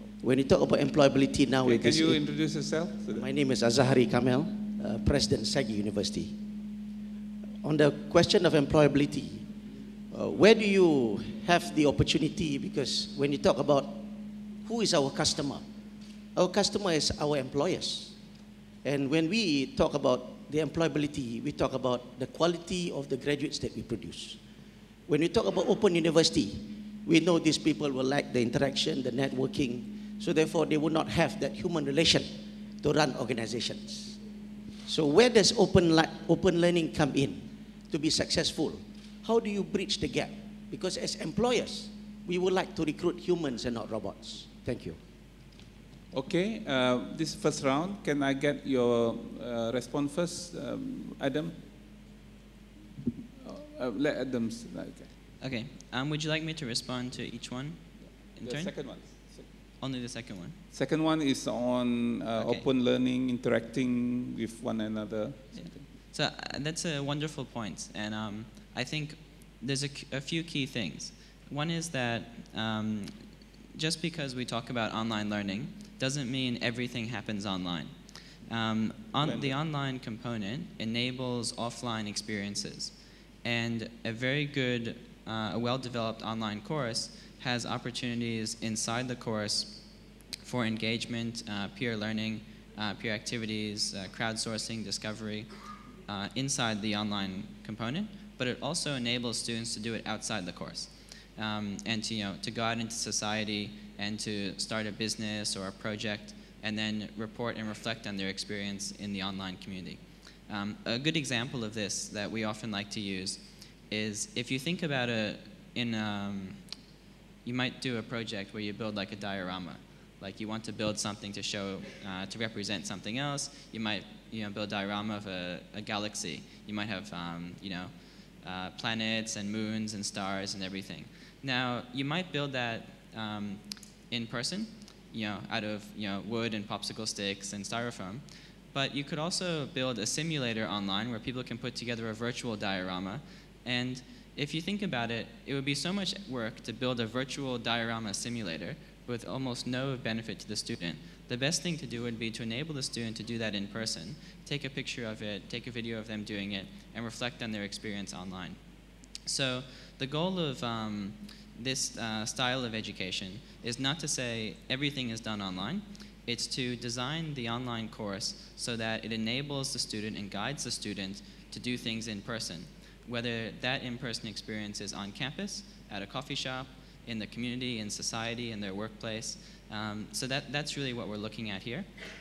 When you talk about employability now, Okay, can you introduce yourself? My name is Azahari Kamel, uh, President Sagi University. On the question of employability, uh, where do you have the opportunity? Because when you talk about who is our customer, our customer is our employers. And when we talk about the employability, we talk about the quality of the graduates that we produce. When we talk about open university, we know these people will lack the interaction, the networking, so therefore they will not have that human relation to run organizations. So where does open, li- open learning come in to be successful? How do you bridge the gap? Because as employers, we would like to recruit humans and not robots. Thank you. Okay, uh, this first round, can I get your uh, response first, um, Adam? Uh, let Adam. Okay. Okay. Um, would you like me to respond to each one in The turn? second one. Only the second one. Second one is on uh, Okay. open learning, interacting with one another. So uh, that's a wonderful point, and um, I think there's a few key things. One is that um, just because we talk about online learning doesn't mean everything happens online. Um, on, the online component enables offline experiences, and a very good, uh, a well-developed online course has opportunities inside the course for engagement, uh, peer learning, uh, peer activities, uh, crowdsourcing, discovery uh, inside the online component, but it also enables students to do it outside the course um, and to, you know, to go out into society and to start a business or a project and then report and reflect on their experience in the online community. Um, a good example of this that we often like to use is if you think about a, in, um, you might do a project where you build like a diorama. Like you want to build something to show, uh, to represent something else. You might, you know, build a diorama of a, a galaxy. You might have, um, you know, uh, planets and moons and stars and everything. Now, you might build that um, in person, you know, out of, you know, wood and popsicle sticks and styrofoam. But you could also build a simulator online where people can put together a virtual diorama. And if you think about it, it would be so much work to build a virtual diorama simulator with almost no benefit to the student. The best thing to do would be to enable the student to do that in person, take a picture of it, take a video of them doing it, and reflect on their experience online. So the goal of um, this uh, style of education is not to say everything is done online. It's to design the online course so that it enables the student and guides the student to do things in person, whether that in-person experience is on campus, at a coffee shop, in the community, in society, in their workplace. Um, so that, that's really what we're looking at here.